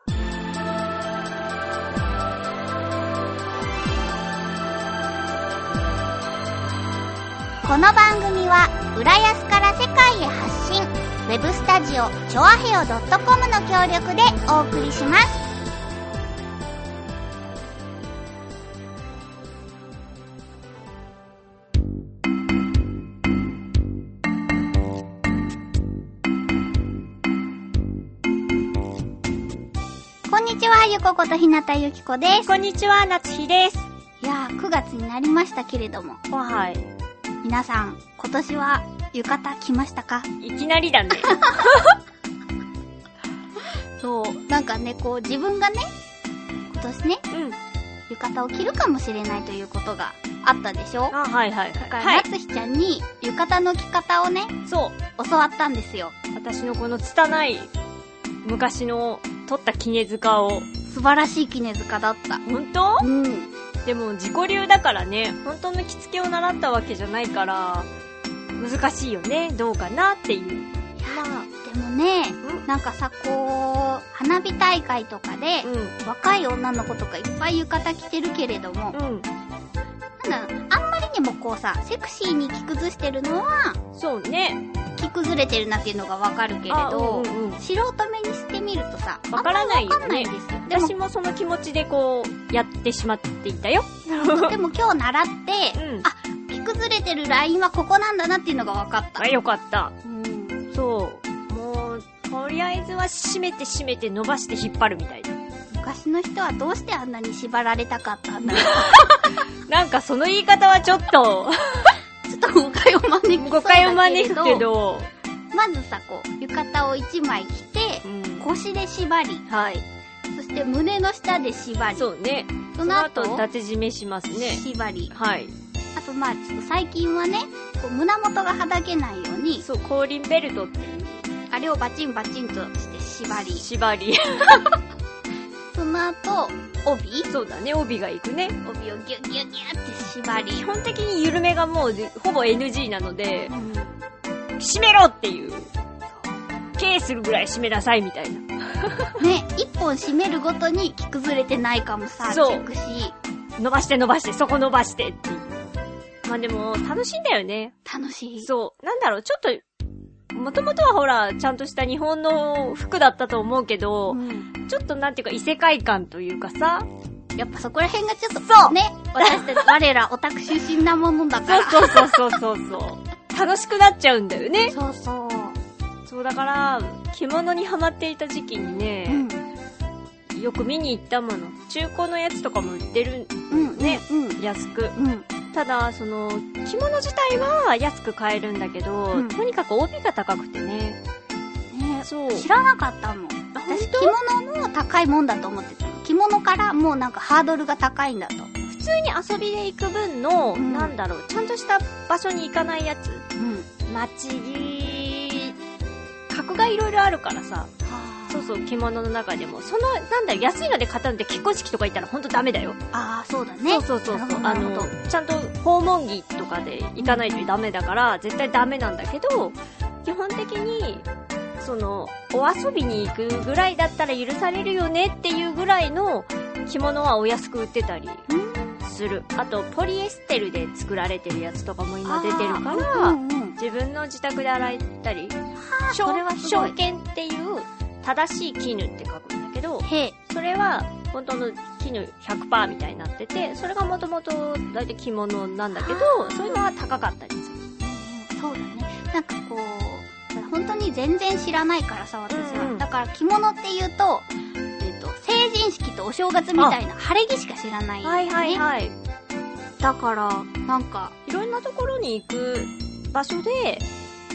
ロンこの番組は浦安から世界へ発信ウェブスタジオチョアヘオ .com の協力でお送りしますこんにちはゆこことひなたゆきこですこんにちは、夏日です。いやー9月になりましたけれどもはい。皆さん、今年は浴衣着ましたかいきなりだね。そう。なんかね、こう自分がね、今年ね、 うん。浴衣を着るかもしれないということがあったでしょあ、はいはいだかはい。ら、はい。夏日ちゃんに浴衣の着方をね、そう。教わったんですよ。私のこの拙い昔の取った絹塚を。素晴らしい絹塚だった。本当うん。でも自己流だからね、本当の着付けを習ったわけじゃないから、難しいよね。どうかなっていう。まあ、でもね、うなんかさ、こう、花火大会とかで、ん。若い女の子とかいっぱい浴衣着てるけれども、うん。なんだろうあんまりにもこうさ、セクシーに着崩してるのは、そうね。着崩れてるなっていうのがわかるけれあど、うんうんうん素人目にしてみるとさ、わからないよねあんまりわかんないですよ。で も私もその気持ちでこう、やってしまっていたよ。でも今日習っうて、ん。あ着崩れてるラインはここなんだなっていうのが分かったあ、。よかった。うん。そう。もう、とりあえずは締めて締めて伸ばして引っ張るみたいな。昔の人はどうしてあんなに縛られたかったんだろなんかその言い方はちょっ と、 う。ちょっと誤解を招く。誤解を招くけ。ど、まずさ、こう、浴衣を一枚着て、うん。腰で縛り、はい。そして胸の下で縛り、そそうね。のその後後、、立ち締めしますね。縛り。はい。あとまあ、ちょっと最近はね、こう胸元がはだけないように、そう、後輪ベルトっていうあれをバチンバチンとして縛り、縛り。 その後、帯そうだね、帯がいくね。帯をギュッギュッギュッって縛り基、本的に緩めがもうでほぼ NG なので、うん締めろっていう。ケーするぐらい締めなさいみたいな。ね、一本締めるごとに着崩れてないかもさ、チそうェックし、伸ばして伸ばして、そこ伸ばしてっていう。まあでも、楽しいんだよね。楽しい。そう。なんだろう、ちょっと、もともとはほら、ちゃんとした日本の服だったと思うけど、うんちょっとなんていうか異世界感というかさ、やっぱそこら辺がちょっと、そうね、 私たち、我らオタク出身なものだから。そうそうそうそうそうそう。楽しくなっちゃうんだよね。そうそう。そうだから、着物にハマっていた時期にうねん、。よく見に行ったもの。中古のやつとかも売ってる、うん。ね。うん。安く。うん。ただ、その、着物自体は安く買えるんだけど、うんとにかく帯が高くてね。ねそう。知らなかったもん。あ本私、着当物も高いもんだと思ってたの。着物からもうなんかハードルが高いんだと。普通に遊びで行く分の、うんなんだろう、ちゃんとした場所に行かないやつ。うん。街着、格がいろいろあるからさ。そうそう、着物の中でも。その、なんだろう、安いので買ったのって結婚式とか行ったらほんとダメだよ。ああ、そうだね。そうそうそうそう。なあるほどの、ちゃんと訪問着とかで行かないとダメだから、絶対ダメなんだけど、基本的に、その、お遊びに行くぐらいだったら許されるよねっていうぐらいの着物はお安く売ってたりうんする。あと、ポリエステルで作られてるやつとかも今出てるかうら、んうん。自分の自宅で洗ったり、それはすごい証券っていう正しい絹って書くんだけど、へえ。それは本当の絹100%みたいになってて、それがもともと大体着物なんだけど、そういうのは高かったりする。そうだね。なんかこう、本当に全然知らないからさ、私は。うんうんだから着物って言うと、えっ、と、成人式とお正月みたいな晴れ着しか知らない、ね。はい。だから、なんか、いろんなところに行く場所で、